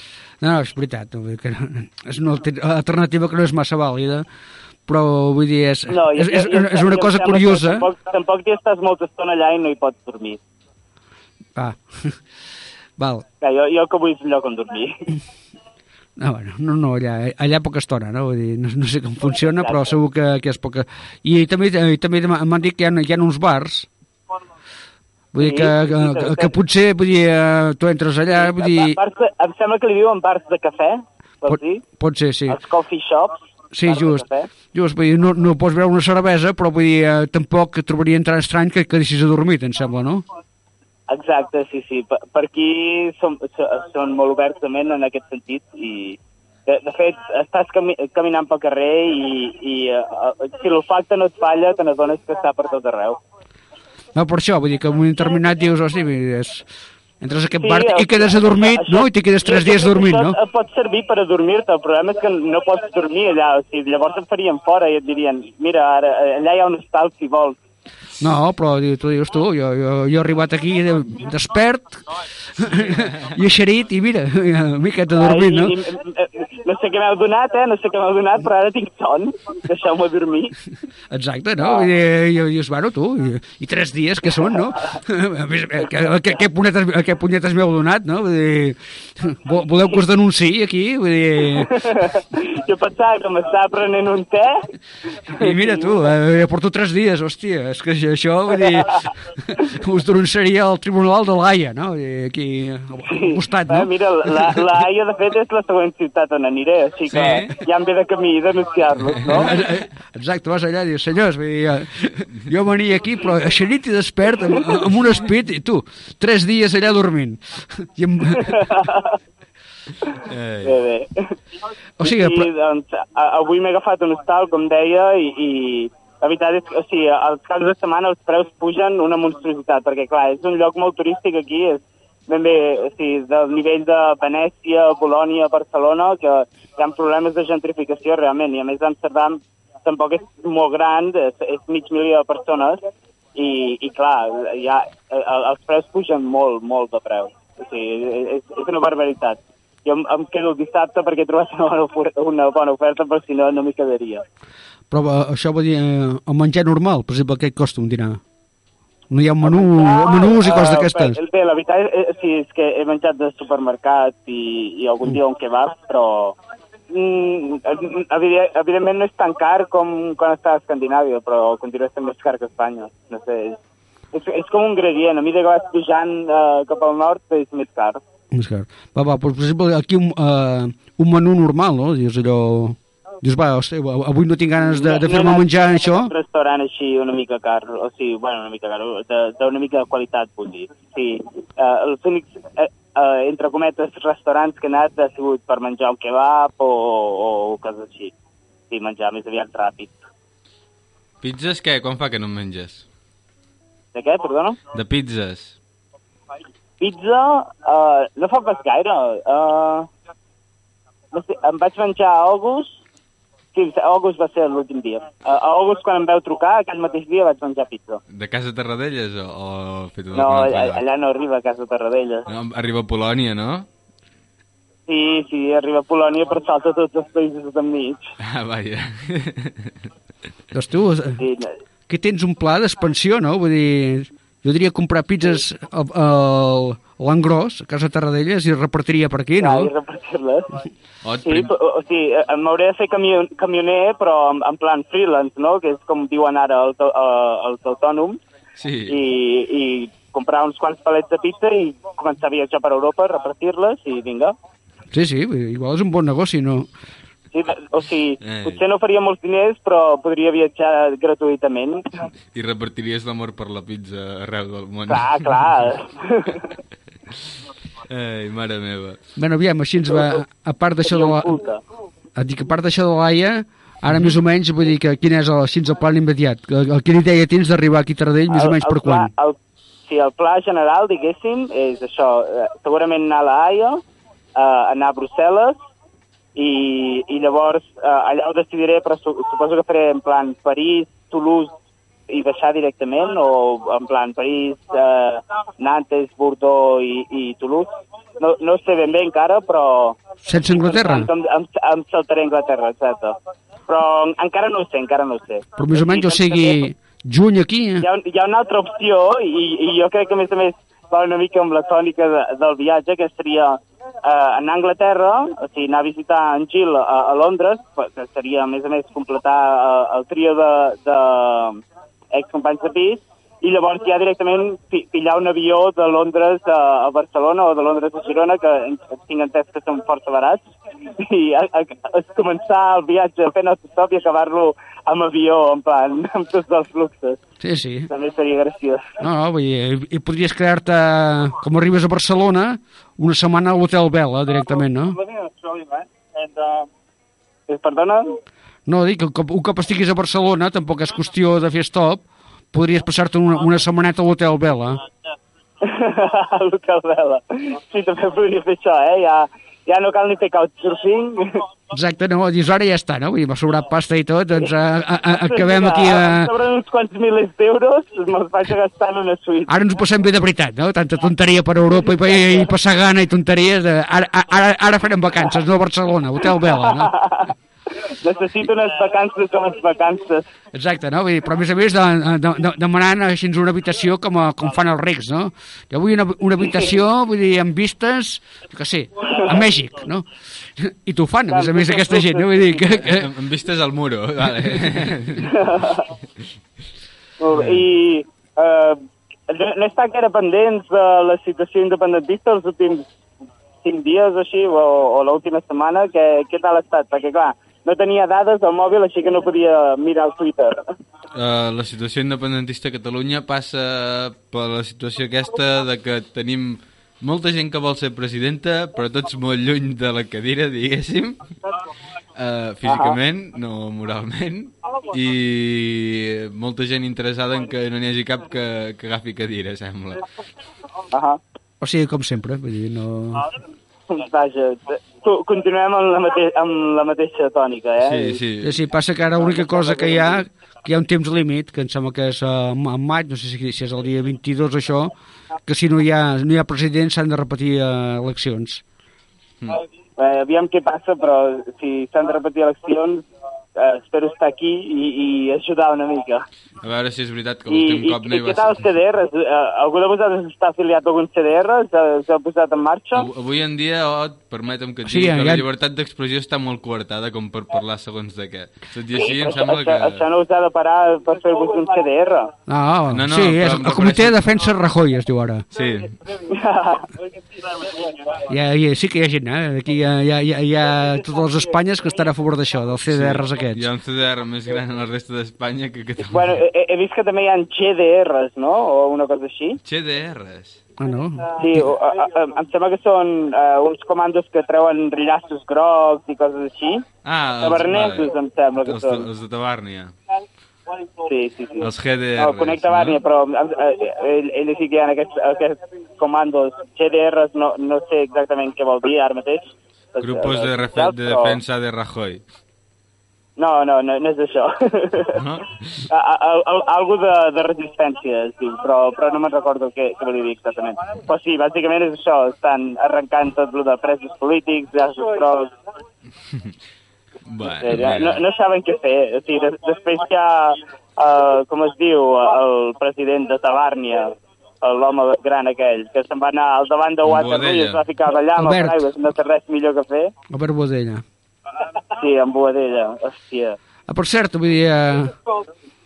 No, és veritat, que és una alter- alternativa que no és massa vàlida, però vull dir, és, No, és, és, jo- és una cosa curiosa. Tampoc, tampoc hi estàs molta estona allà i no hi pots dormir. Ah, val. Ja, jo, jo que vull és un lloc on dormir. No, bueno, no, no, allà, allà poca estona, no? Vull dir, no, no sé com funciona, però segur que, que és poca... I també, i també m'han dit que hi ha, hi ha uns bars, vull dir que, que, que, que potser, vull dir, eh, tu entres allà, vull dir, Bars de, em sembla que li diuen bars de cafè, vols pot, dir? pot ser, sí. Els coffee shops. Sí, just. Just, vull dir, no, no pots veure una cervesa, però vull dir, eh, tampoc trobaria entrar estrany que quedessis adormit, em sembla, no? Exacte, sí, sí. Per, per aquí són, so- són molt obertament en aquest sentit i de, de fet estàs cami caminant pel carrer i, i uh, si l'olfacte no et falla te n'adones que està per tot arreu. No, per això, vull dir que en un determinat dius, hosti, és... entres a aquest bar el- i quedes adormit, això- no? I t'hi quedes tres això- dies dormint, això no? et pot servir per adormir-te, el problema és que no pots dormir allà, o sigui, llavors et farien fora i et dirien, mira, ara, allà hi ha un hostal si vols. No, però tu dius tu, jo, jo, jo he arribat aquí de- despert i eixerit i mira, una miqueta dormint, no? I, i, no sé què m'heu donat, eh? No sé què m'heu donat, però ara tinc son. Deixeu-me dormir. Exacte, no? I, i, i dius, bueno, tu, i, i tres dies que són, no? Més, eh, que, que, punyetes, que punyetes m'heu donat, no? Vull dir, vo- voleu que us denunciï aquí? Vull dir, jo pensava que m'estava prenent un te. i mira tu, eh, porto tres dies, hòstia, és que això, vull dir, us denunciaria al Tribunal de l'Haia, no? Vull dir, aquí al costat, Eh, no? mira, la, la Haia, de fet, és la següent ciutat on aniré, així que Sí. ja em ve de camí denunciar-los, no? Eh, eh, Exacte, vas allà i dius, senyors, vull dir, eh, jo venia aquí, però eixerit i despert amb, amb un espit, i tu, tres dies allà dormint. I amb... Ei. Bé, bé. O sigui, I, però- doncs, avui m'he agafat un hostal, com deia, i, i la veritat és que, o sigui, als caps de setmana els preus pugen una monstruositat, perquè, clar, és un lloc molt turístic aquí, és ben bé, o sigui, del nivell de Venècia, Polònia, Barcelona, que hi ha problemes de gentrificació realment, i a més Amsterdam tampoc és molt gran, és, és mig milió de persones, i, i clar, ja, els preus pugen molt, molt de preu. O sigui, és, és una barbaritat. Jo em, em quedo el dissabte perquè he trobat una bona, ofer- una bona oferta, però si no, no m'hi quedaria. Però eh, això vol dir eh, el menjar normal, per exemple, què costa un dinar? No hi ha menú, menús i coses eh, d'aquestes. Bé, bé, la veritat és, sí, és que he menjat de supermercat i, i algun dia un kebab, però mm, evident- evidentment no és tan car com quan està a Escandinàvia, però continua sent més car que Espanya. No sé, és, és, és com un gradient. A mesura que vas pujant uh, cap al nord és més car. Més car. Va, va, però, per exemple, aquí un, uh, un menú normal, no? Dius allò... Dius, va, hosti, avui no tinc ganes de, de No fer-me anat menjar a això. Un restaurant així una mica car, o sigui, bueno, una mica car, d'una mica de qualitat, vull dir. Sí, uh, els únics, uh, uh, entre cometes, restaurants que he anat ha sigut per menjar un kebab o, o coses així. Sí, menjar més aviat ràpid. Pizzas què? Quan fa que no en menges? De què, perdona? De pizzas. Pizza, uh, no fa pas gaire. Uh, no sé, em vaig menjar a August, sí, August va ser l'últim dia. A August, quan em veu trucar, aquell mateix dia vaig menjar pizza. De casa Tarradellas o, o fet No, allà, allà no arriba a casa Tarradellas. No, arriba a Polònia, no? Sí, sí, arriba a Polònia però salta tots els països enmig. Ah, vaja. Doncs tu, Sí, no, que tens un pla d'expansió, no? Vull dir, jo diria comprar pizzas a, a, a l'engròs, a casa Tarradellas, i repartiria per aquí, clar, i no? repartir-les. O et Sí, prim... o, o sigui, eh, m'hauré de fer camion, camioner, però en, en plan freelance, no? Que és com diuen ara els, uh, els autònoms, Sí. i, i comprar uns quants palets de pizza i començar a viatjar per Europa, repartir-les i vinga. Sí, sí, igual és un bon negoci, no? Sí, o sigui, Eh. potser no faria molts diners, però podria viatjar gratuïtament. I repartiries l'amor per la pizza arreu del món. Clar, clar. Ei, mare meva. Bueno, aviam, així ens va... A part d'això de la... Dic, a part d'això de l'AIA, ara més o menys, vull dir que quin és el, així el plan immediat? El, el quina idea tens d'arribar aquí a Taradell, més o menys per pla, quan? El, sí, el pla general, diguéssim, és això, eh, segurament anar a la Haia, eh, anar a Brussel·les, i, i llavors eh, allà ho decidiré, però su, suposo que faré en plan París, Toulouse i baixar directament, o en plan París, eh, Nantes, Bordeaux i, i Toulouse. No, no sé ben bé encara, però... Sense Anglaterra? Em, em, em saltaré a Anglaterra, exacte. Però en- encara no ho sé, encara no ho sé. Però més o menys, o sigui, juny aquí... eh? Hi ha, hi ha una altra opció i, i jo crec que a més a més va una mica amb la tònica de, del viatge, que seria eh, anar a Anglaterra, o sigui, anar a visitar en Gil a, a Londres, que seria a més a més completar eh, el trio de, de excompanys de pis, i llavors ja directament pi- pillar un avió de Londres a, a Barcelona o de Londres a Girona, que tinc entès que són força barats, i a, a, a començar el viatge fent autostop i acabar-lo amb avió, en plan, amb tots els fluxes. Sí, sí. També seria graciós. No, no, vull dir, i podries crear-te, com arribes a Barcelona, una setmana a l'Hotel Vela, directament, no? And, uh, eh, perdona? No, dic un cop, un cop estiguis a Barcelona, tampoc és qüestió de fer stop, podries passar-te una, una setmaneta a l'Hotel Vela. a l'Hotel Vela. Sí, també podria fer això, eh? Ja, ja no cal ni fer couchsurfing. Exacte, no? Dius, ara ja està, no? Vull dir, m'ha sobrat pasta i tot, doncs a, a, a, acabem aquí a... Sobre uns quants milers d'euros me'ls vaig a gastar en una suite. Ara ens ho passem bé de veritat, no? Tanta tonteria per Europa i, i, i passar gana i tonteries. De... Ara, ara, ara farem vacances, no a Barcelona, Hotel Vela, no? Necessito unes vacances com les vacances. Exacte, no? Vull dir, però a més a més de, de, de, demanant així una habitació com, a, com fan els rics, no? Jo vull una, una habitació, vull dir, amb vistes, jo què sé, a Mèxic, no? I t'ho fan, a més a més, aquesta gent, no? Vull dir que... que... Em vistes al muro, vale. Molt bé. I eh, no, està encara pendents de la situació independentista els últims cinc dies o així, o, o l'última setmana, què, què tal ha estat? Perquè, clar, no tenia dades al mòbil, així que no podia mirar el Twitter. Uh, la situació independentista a Catalunya passa per la situació aquesta de que tenim molta gent que vol ser presidenta, però tots molt lluny de la cadira, diguéssim, uh, físicament, uh -huh. no moralment, i molta gent interessada en que no n'hi hagi cap que, que agafi cadira, sembla. Uh -huh. O sigui, com sempre, vull dir, no... Vaja, continuem amb la, mate amb la mateixa tònica, eh? Sí, sí. Sí, sí, passa que ara l'única cosa que hi ha, que hi ha un temps límit, que em sembla que és uh, en maig, no sé si, si és el dia 22 això, que si no hi ha, no hi ha president s'han de repetir uh, eleccions. Eh, aviam què passa, però si s'han de repetir eleccions, eh, espero estar aquí i, i ajudar una mica. A veure si és veritat que I, l'últim i, cop no i hi què va tal els ser. CDRs? Eh, algú de vosaltres està afiliat a algun CDR? S'ha posat en marxa? Av- Avui en dia, Ot, permetem que et Sí, digui ja- que ja- la llibertat d'expressió està molt coartada com per parlar segons de què. Tot i així, em Això, sembla això, que... això no us ha de parar per fer-vos un CDR. Ah, No, no, sí, però és em el Comitè de Defensa Rajoy, es diu ara. Sí, Ja, ja, sí que hi ha gent, eh? Aquí hi ha, hi ha, hi ha, totes les Espanyes que estan a favor d'això, dels CDRs aquests. Hi ha un CDR més gran a la resta d'Espanya que a Catalunya. bueno, he, he vist que també hi ha GDRs, no? O una cosa així. CDRs. Ah, no? Sí, o, a, a, em sembla que són uh, uns comandos que treuen llaços grocs i coses així. Ah, Tavernesos, em sembla que els, de, són. els de Tabàrnia. Sí, sí, sí. Els GDRs. No, conec Tabàrnia, però eh, ell, ell sí que hi ha aquests, aquests comandos GDRs, no, no sé exactament què vol dir ara mateix. Grupos de, refe, Però- de defensa de Rajoy. No, no, no, no és això. No? A- a- a- Algo de, de resistència, es diu, però, però no me'n recordo què, què volia dir exactament. Però sí, bàsicament és això, estan arrencant tot el de presos polítics, llaços grocs, Bueno, no, mira. no saben què fer. O sigui, des, després hi ha, uh, com es diu, el president de Tabàrnia, l'home gran aquell, que se'n va anar al davant de Waterloo i es va ficar allà amb el Albert. paraigües, no té res millor que fer. Albert Bodella. Sí, amb Boadella, hòstia. Ah, per cert, vull dir... Eh,